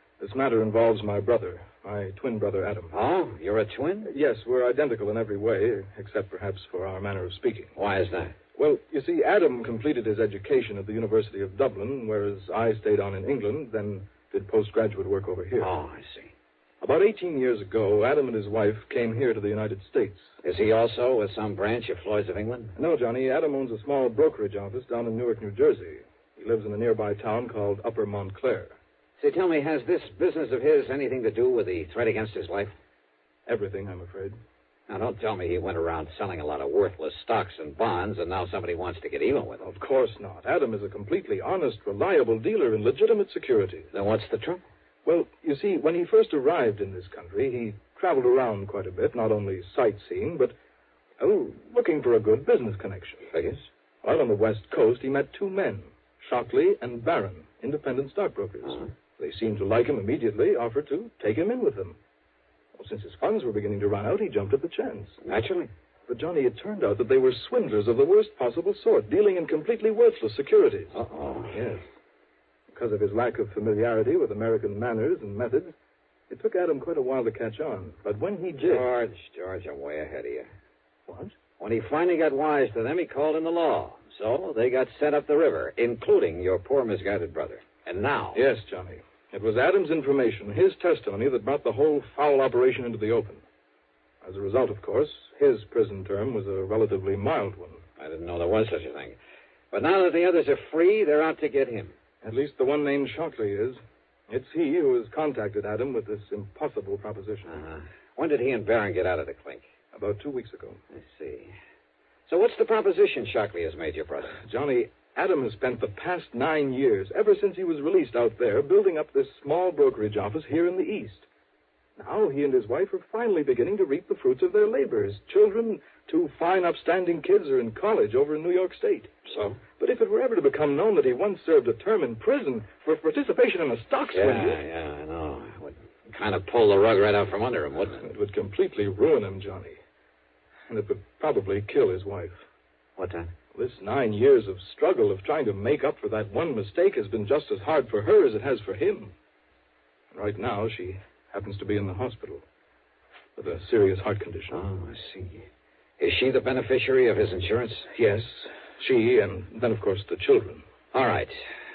this matter involves my brother, my twin brother Adam. Oh, you're a twin? Yes, we're identical in every way, except perhaps for our manner of speaking. Why is that? Well, you see, Adam completed his education at the University of Dublin, whereas I stayed on in England, then did postgraduate work over here. Oh, I see. About 18 years ago, Adam and his wife came here to the United States. Is he also with some branch of Floyd's of England? No, Johnny, Adam owns a small brokerage office down in Newark, New Jersey. He lives in a nearby town called Upper Montclair. Say, tell me, has this business of his anything to do with the threat against his life? Everything, I'm afraid. Now, don't tell me he went around selling a lot of worthless stocks and bonds, and now somebody wants to get even with him. Of course not. Adam is a completely honest, reliable dealer in legitimate securities. Then what's the trouble? Well, you see, when he first arrived in this country, he traveled around quite a bit, not only sightseeing, but oh, looking for a good business connection. Figures? While on the West Coast, he met two men, Shockley and Barron, independent stockbrokers. They seemed to like him immediately, offered to take him in with them. Well, since his funds were beginning to run out, he jumped at the chance. Naturally. But, Johnny, it turned out that they were swindlers of the worst possible sort, dealing in completely worthless securities. Uh-oh. Yes. Because of his lack of familiarity with American manners and methods, it took Adam quite a while to catch on. But when he did. George, George, I'm way ahead of you. What? When he finally got wise to them, he called in the law. So they got sent up the river, including your poor misguided brother. And now... Yes, Johnny. It was Adam's information, his testimony, that brought the whole foul operation into the open. As a result, of course, his prison term was a relatively mild one. I didn't know there was such a thing. But now that the others are free, they're out to get him. At least the one named Shockley is. It's he who has contacted Adam with this impossible proposition Uh-huh. When did he and Barron get out of the clink? about two weeks ago. I see. So what's the proposition Shockley has made your brother? Johnny, Adam has spent the past nine years, ever since he was released out there, building up this small brokerage office here in the East. Now he and his wife are finally beginning to reap the fruits of their labor. His children, two fine, upstanding kids, are in college over in New York State. So? But if it were ever to become known that he once served a term in prison for participation in a stock Yeah, swindle, yeah, I know. It would kind of pull the rug right out from under him, wouldn't it? it would completely ruin him, Johnny. And it would probably kill his wife. What that? This nine years of struggle of trying to make up for that one mistake has been just as hard for her as it has for him. Right now, she happens to be in the hospital with a Ah, serious heart condition. Oh, I see. Is she the beneficiary of his insurance? Yes, She, and then, of course, the children. All right.